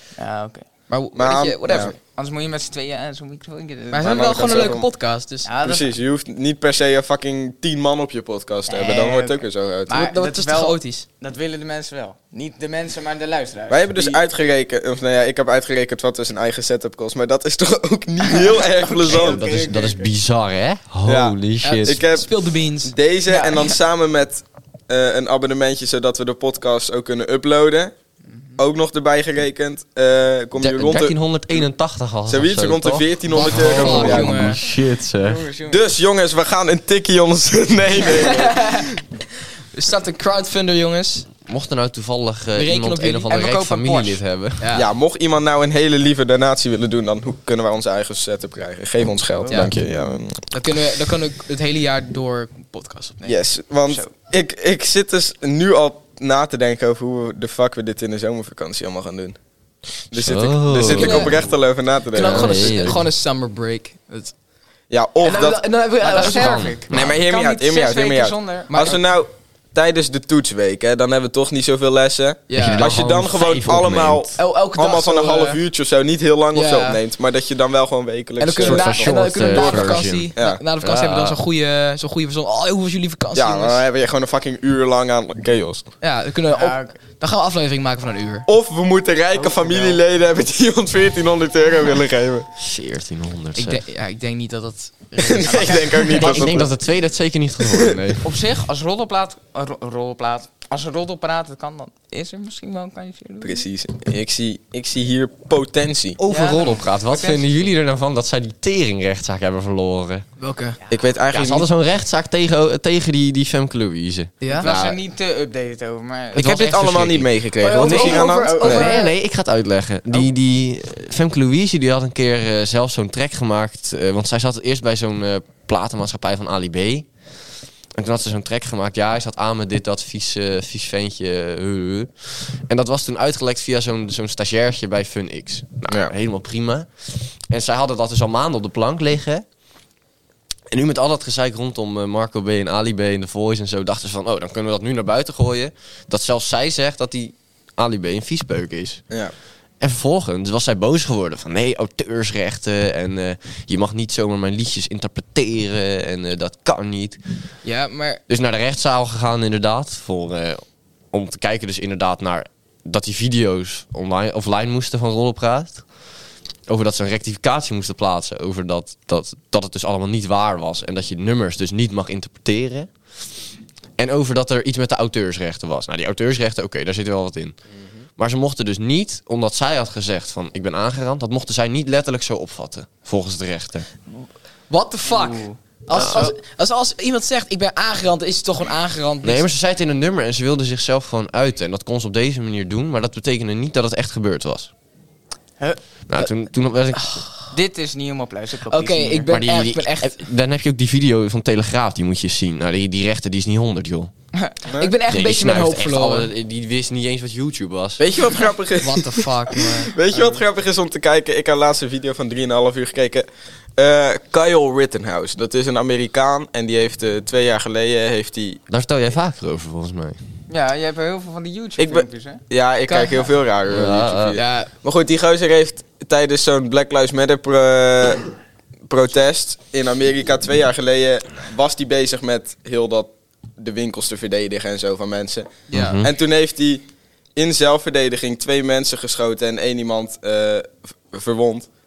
Ja, oké. maar, maar, Maar- weet je, whatever. ja. Anders moet je met z'n tweeën eh, zo'n microfoontje... Maar ze Maar hebben wel nou, gewoon dat een is leuke wel- podcast, dus... ja, dat, Precies, je hoeft niet per se een fucking tien man op je podcast te hebben. Dan Nee, wordt het ook oké. weer zo groot. Maar dat wordt dat is dat is te wel- chaotisch. dat willen de mensen wel. Niet de mensen, maar de luisteraars. Wij hebben dus Die- uitgerekend, of nou ja, ik heb uitgerekend wat dus een eigen setup kost. Maar dat is toch ook niet heel erg plezant. dat, is, dat is bizar, hè? Ja. Holy shit. Ik heb Speel de beans. deze Ja, en dan ja. samen met eh, een abonnementje, zodat we de podcast ook kunnen uploaden. Mhm. Ook nog erbij gerekend. eh kom je De- rond de, 1381 was het zoiets of zo, rond de toch? Oh, 1400 Wat? euro. Fuck, per jaar. jongen. Holy shit, zeg. Jongens, jongens. Dus jongens, we gaan een tikkie ons nemen. Er staat een crowdfunder, jongens. Mocht er nou toevallig eh, rekenen iemand op een jullie of en andere we rijk kopen een Porsche. familielid hebben... Ja. Ja, mocht iemand nou een hele lieve donatie willen doen, dan hoe kunnen wij onze eigen setup krijgen? Geef ons geld, Ja. dank je. Ja, mm. Dan, kunnen we, dan kan ik het hele jaar door podcast opnemen. yes, want Zo. ik, ik zit dus nu al na te denken over hoe we de fuck we dit in de zomervakantie allemaal gaan doen. Daar zit, ik, Zo. daar zit ik Ja. oprecht al over na te En denken. dan Ja, gewoon, een, nee. gewoon een summer break. Dat- Ja, of En dan- dat... Nou, en dan hebben we... Maar dat dat kan. sterf ik. Nee, maar Ik heer kan me uit, niet heer me zes uit, heer me weken uit. zonder... Maar- Als we nou tijdens de toetsweek, hè, dan hebben we toch niet zoveel lessen. Ja. Dat je er Als je dan dan gewoon gewoon vijf allemaal, opneemt. El- elke dag allemaal van zo, een half eh, uurtje of zo, niet heel lang of Ja. zo opneemt, maar dat je dan wel gewoon wekelijks... En dan kunnen we, eh, na, soort van en dan short, kunnen we na de eh, vakantie, version. na, na de vakantie Ja. hebben we dan zo'n goede, zo'n goede verzon. Oh, hoe was jullie vakantie, Ja, maar jongens? dan hebben we gewoon een fucking uur lang aan chaos. Ja, dan, kunnen we Ja, op- oké. dan gaan we een aflevering maken van een uur. Of we moeten rijke familieleden hebben die ons 1400 euro willen geven. 1400, Ik, zeg. denk- ja, ik denk niet dat dat... Nee, ik denk ook niet Maar dat ik denk dat de tweede het zeker niet gaat worden, nee. Op zich, als roddelplaat... eh, ro- roddelplaat... Als een roddelpraat het kan, dan is er misschien wel een kansje. Precies. Ik zie, ik zie hier potentie. Overal op gaat. Wat Oké. vinden jullie er dan van dat zij die teringrechtszaak hebben verloren? Welke? Ik weet Ja, ze eigenlijk hadden zo'n rechtszaak tegen, tegen die, die Femke Louise. Ja? Ik was Nou, Ja. er niet te updated over, maar... Ik Het heb was dit echt allemaal niet Oh meegekregen. Wat is over- hier aan de over- hand? over- Nee. Oh. over- Nee, nee, ik ga het uitleggen. Die, die eh, Femke Louise die had een keer eh, zelf zo'n track gemaakt. eh, want zij zat eerst bij zo'n eh, platenmaatschappij van Ali B. En toen had ze zo'n track gemaakt. Ja, hij zat aan met dit, dat vies, eh, vies ventje. eh, eh, eh. En dat was toen uitgelekt via zo'n zo'n stagiairtje bij FunX. Nou, Ja. helemaal prima. En zij hadden dat dus al maanden op de plank liggen. En nu met al dat gezeik rondom eh, Marco B. en Ali B. en The Voice en zo... dachten ze van, oh, dan kunnen we dat nu naar buiten gooien. Dat zelfs zij zegt dat die Ali B. een viespeuk is. Ja. En vervolgens was zij boos geworden van nee, auteursrechten en eh, je mag niet zomaar mijn liedjes interpreteren en eh, dat kan niet. Ja, maar... Dus naar de rechtszaal gegaan inderdaad, voor, eh, om te kijken dus inderdaad naar dat die video's online, offline moesten van Rollenpraat. Over dat ze een rectificatie moesten plaatsen over dat, dat, dat het dus allemaal niet waar was en dat je nummers dus niet mag interpreteren. En over dat er iets met de auteursrechten was. Nou, die auteursrechten, oké, daar zit wel wat in. Maar ze mochten dus niet, omdat zij had gezegd van ik ben aangerand, dat mochten zij niet letterlijk zo opvatten, volgens de rechter. What the fuck? Oeh. Als, als, als, als iemand zegt, ik ben aangerand, dan is het toch gewoon aangerand. Nee, maar ze zei het in een nummer en ze wilde zichzelf gewoon uiten. En dat kon ze op deze manier doen, maar dat betekende niet dat het echt gebeurd was. Huh? Nou, toen, toen was ik... Dit is niet helemaal pluis. Oké, ik ben maar die, echt... ik die- eh, ben echt Dan heb je ook die video van Telegraaf, die moet je eens zien. Nou, die, die rechter, die is niet honderd, joh. ik ben echt Nee, een beetje die mijn snuift hoop echt verloren. alle- die wist niet eens wat YouTube was. Weet je wat grappig is? What the fuck, man. Weet je wat grappig is om te kijken? Ik had laatst een video van 3,5 uur gekeken. Eh, Kyle Rittenhouse, dat is een Amerikaan en die heeft eh, twee jaar geleden heeft hij. Daar vertel jij vaker over, volgens mij. Ja, je hebt heel veel van die Ik ben- YouTube-filmpjes, hè? Ja, ik Kyle- kijk heel veel rare Ja, YouTube-video's. Ja, Maar goed, die gozer heeft tijdens zo'n Black Lives Matter pro- protest in Amerika twee jaar geleden was die bezig met heel dat de winkels te verdedigen en zo van mensen. Ja. Mhm. En toen heeft hij in zelfverdediging twee mensen geschoten en één iemand eh, v- verwond.